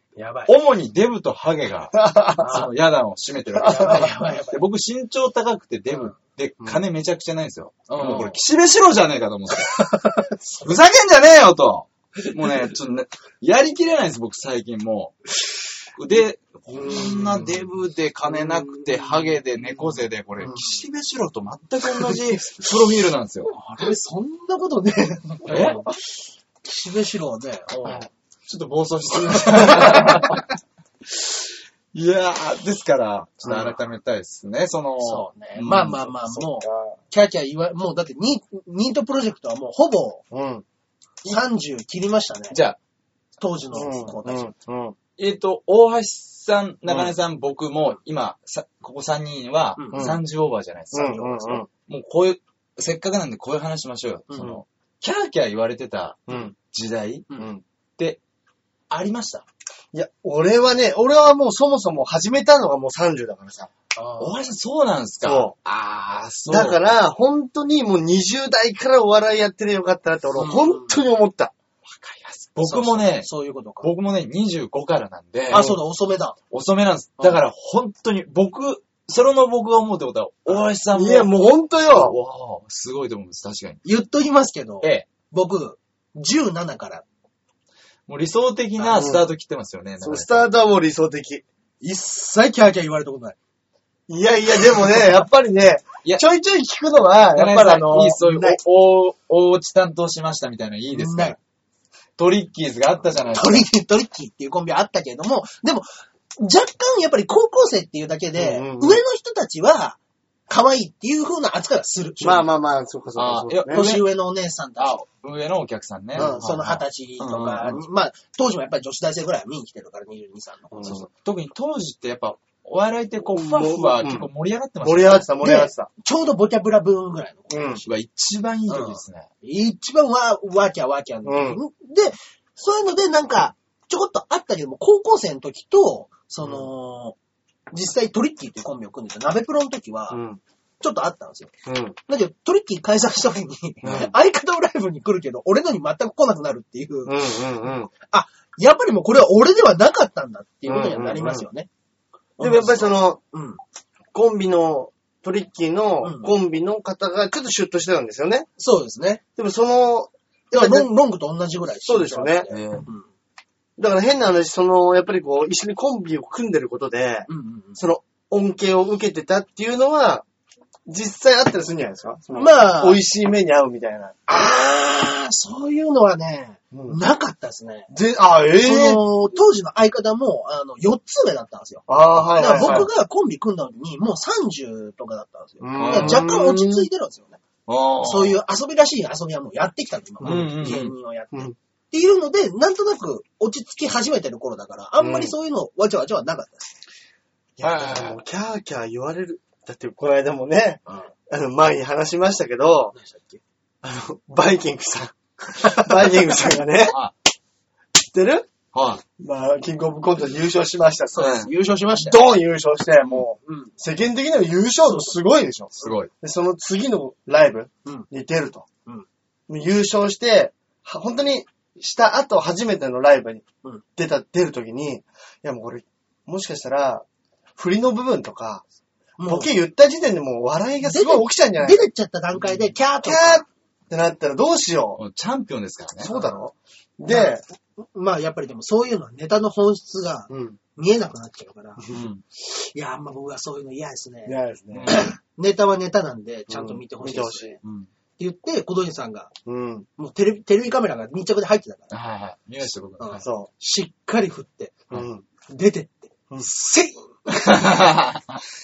やばい。主にデブとハゲ が、そのヤダンを占めてるわけやばいやでばいやばで僕身長高くてデブで、金めちゃくちゃないんですよ。うんもうこれ、岸辺四郎じゃねえか と思って。ふざけんじゃねえよともうね、ちょっとね、やりきれないんです、僕最近もう。で、こんなデブで金なくて、ハゲで猫背で、これ、岸辺四郎と全く同じプロフィールなんですよ。い。あれ、そんなことね。え岸辺四郎ね。うんちょっと暴走しすぎました。いやー、ですから、ちょっと改めたいですね、その。そうね。うんまあまあまあ、もう、キャーキャー言わ、もうだってニ、ニートプロジェクトはもうほぼうん。 30切りましたね。じゃあ、当時の子たち。うん。えっ、と、大橋さん、中根さん、僕も、今、さここ3人は、うん30オーバーじゃないですうか。んうんもうこういう、せっかくなんでこういう話しましょうよ。うんその、キャーキャー言われてたうん。時代、うん。ありました。いや、俺はね、俺はもうそもそも始めたのがもう30だからさ。あ大橋さん、そうなんですかそうあー、そう。、だからら、本当にもう20代からお笑いやってりゃよかったなってう俺ん本当に思った。僕もね、そういうことか。僕もね、25からなんで、あ、そうだ、遅めだ。遅めなんです。だから、本当に、僕、それの僕が思うってことは、大橋さんも、いや、もう本当よ。わーすごいと思うんです、確かに。言っときますけど、ええ。僕、17から。もう理想的なスタート切ってますよね。そうスータートはもう理想的。一切キャーキャー言われたことない。いやいや、でもね、やっぱりねいや、ちょいちょい聞くのは、やっやっぱぱりりああの、の、いい、そういうな、お、お、おうち担当しましたみたいなのいいですない。ねトリッキーズがあったじゃないですトリッキー、トリッキーっていうコンビはあったけれども、でも、若干やっぱり高校生っていうだけで、うんうんうん上の人たちは、可愛いっていう風な扱いはする。まあまあまあ、そうかそうあかそーういかやね。年上のお姉さんたちか。あ、上のお客さんね。うん、そのはい二はい十歳とかうんに、まあ、当時もやっぱり女子大生ぐらいは見に来てるから、22、歳の子。そうそう特に当時ってやっぱ、お笑いってこう、ふわふうわん結構盛り上がってました盛り上がってた、盛り上がってた。ちょうどボキャブラブームぐらいの子。うん。が一番いい時ですね。一番わ、わきゃわきゃの時、で、そういうのでなんか、ちょこっとあったけども、高校生の時と、その、実際トリッキーっていうコンビを組んでた鍋プロの時はう、ん。ちょっとあったんですよ。うん。だけど、トリッキー解散した時に、うん 相方をライブに来るけど、俺のに全く来なくなるっていう、うん。うん。やっぱりもうこれは俺ではなかったんだっていうことにはなりますよね。でもやっぱりその、うん。コンビの、トリッキーうんのコンビの方がちょっとシュッとしてたんですよね。そうですね。でもその、やだかっぱらねロンロングと同じぐらいそうですよね身長ええがあってうんだから変な話、その、やっぱりこう、一緒にコンビを組んでることで、うんうんその、恩恵を受けてたっていうのは、実際あったりするんじゃないですかそのまあ美味しい目に合うみたいな。あー、そういうのはね、うんなかったですね。で、あ、ええその、当時の相方も、あの、4つ上だったんですよ。あー、はだいかはらい、はい。僕がコンビ組んだ時に、もう30とかだったんですよ。うんだから若干落ち着いてるんですよね。あーそういう遊びらしい遊びはもうやってきたんで、今までうんうんうん芸人をやって。うんっていうので、なんとなく落ち着き始めてる頃だから、あんまりそういうのわちゃわちゃはなかったです。いや、だからもうキャーキャー言われる。だって、この間もね、うん。あの、前に話しましたけど、何でしたっけ あの、バイキングさん。バイキングさんがねあ、知ってるはまあ、キングオブコントで優勝しました。そうです優勝しましたよ。ドーン優勝して、もう、うん世間的には優勝度すごいでしょ。すごい。で、その次のライブうんに出ると。うん優勝して、は本当にした後初めてのライブにうん出た、出るときに、いやもう俺、もしかしたら、振りの部分とか、もボうケ言った時点でもう笑いがすごい起きちゃうんじゃない出てっちゃった段階で、キャーキとャか。ーってなったらどうしよもうチャンピオンですからう。ね。そうだろで、まあやっぱりでもそういうのはネタの本質がうん。見えなくなっちゃうから。うん。いや、あんま僕はそういうの嫌ですね。嫌ですうね。ネタはネタなんで、ちゃんと見てほしいですね、うん見てほしいん。って言って、小鳥さんが、うん。もうテレビ、テレビカメラが密着で入ってたから、はいはい。見ました、僕。うんはいそしっかり振って、う。うん。出てってう、んせいだか